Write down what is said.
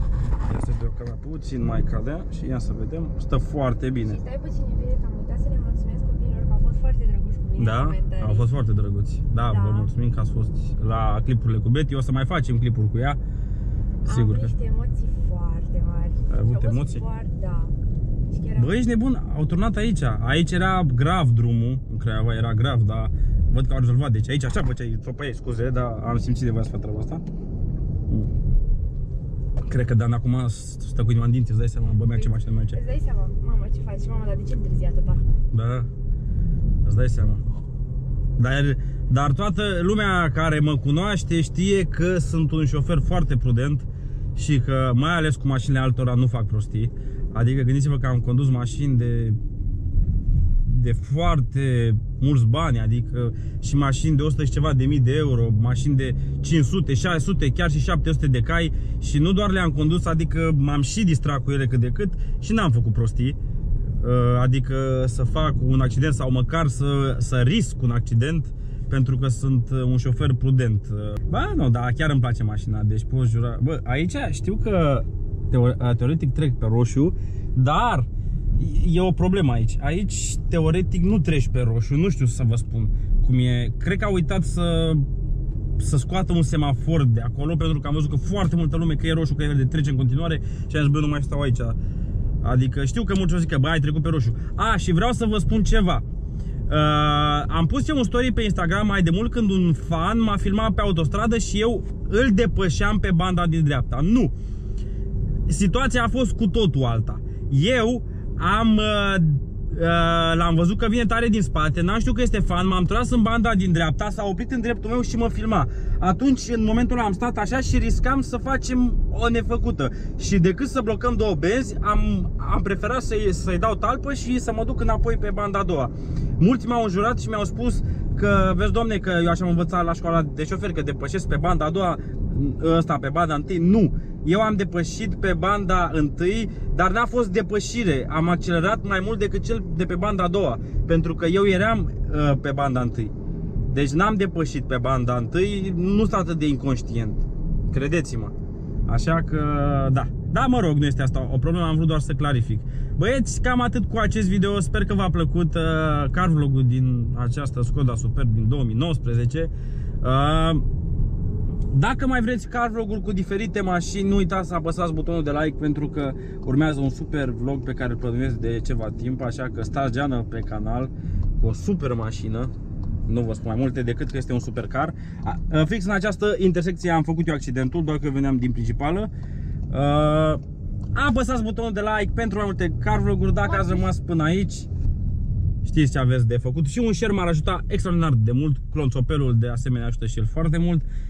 Ia să deocamdată puțin mai cadea și ia să vedem, stă foarte bine. Și stai puțin, că am uitat să le mulțumesc copiilor că au fost foarte drăguți cu mine Da? Au fost foarte drăguți. Da, da, vă mulțumim că ați fost la clipurile cu Betty. O să mai facem clipuri cu ea. Sigur am niște emoții foarte mari. Ai avut emoții? Foarte, da. Băi, ești nebun, au turnat aici. Aici era grav drumul, în Craiova era grav, dar văd că au rezolvat. Deci aici așa făceai, țopăiai, scuze, dar am simțit de voia să fac treaba asta. Cred că Dan acum stă cu inima în dinți, îți dai seama, bă, merge mașina merge. Îți dai seama, mamă, ce faci? Mama, dar de ce întârzi atâta? Da, îți dai seama. Dar, dar toată lumea care mă cunoaște știe că sunt un șofer foarte prudent și că mai ales cu mașinile altora nu fac prostii. Adică gândiți-vă că am condus mașini de de foarte mulți bani, adică și mașini de 100 și ceva de mii de euro, mașini de 500, 600, chiar și 700 de cai și nu doar le-am condus, adică m-am și distrat cu ele cât de cât și n-am făcut prostii. Uh, adică să fac un accident sau măcar să, să risc un accident pentru că sunt un șofer prudent. Uh, ba, nu, dar chiar îmi place mașina, deci pot jura. Bă, aici știu că teoretic trec pe roșu, dar e o problemă aici. Aici, teoretic, nu treci pe roșu, nu știu să vă spun cum e. Cred că au uitat să să scoată un semafor de acolo pentru că am văzut că foarte multă lume că e roșu, că e de trece în continuare și am zis, bă, nu mai stau aici. Adică știu că mulți o zic că, bă, ai trecut pe roșu. A, și vreau să vă spun ceva. Uh, am pus eu un story pe Instagram mai de mult când un fan m-a filmat pe autostradă și eu îl depășeam pe banda din dreapta. Nu. Situația a fost cu totul alta. Eu am uh, uh, l-am văzut că vine tare din spate, n-am știut că este fan, m-am tras în banda din dreapta, s-a oprit în dreptul meu și mă filma. Atunci, în momentul ăla am stat așa și riscam să facem o nefăcută. Și decât să blocăm două benzi, am, am preferat să-i, să dau talpă și să mă duc înapoi pe banda a doua. Mulți m-au înjurat și mi-au spus că, vezi domne, că eu așa am învățat la școala de șofer, că depășesc pe banda a doua, ăsta pe banda întâi. Nu! Eu am depășit pe banda întâi, dar n-a fost depășire. Am accelerat mai mult decât cel de pe banda a doua, pentru că eu eram uh, pe banda întâi. Deci n-am depășit pe banda întâi, nu sunt atât de inconștient. Credeți-mă. Așa că, da. Da, mă rog, nu este asta o problemă, am vrut doar să clarific. Băieți, cam atât cu acest video. Sper că v-a plăcut uh, car vlogul din această Skoda Superb din 2019. Uh, dacă mai vreți car vloguri cu diferite mașini, nu uitați să apăsați butonul de like pentru că urmează un super vlog pe care îl plănuiesc de ceva timp, așa că stați geană pe canal cu o super mașină. Nu vă spun mai multe decât că este un supercar. A, Fix în această intersecție am făcut eu accidentul, doar că veneam din principală. Uh, apăsați butonul de like pentru mai multe car vloguri dacă ați rămas până aici. Știți ce aveți de făcut și un share m-ar ajuta extraordinar de mult. Clonțopelul de asemenea ajută și el foarte mult.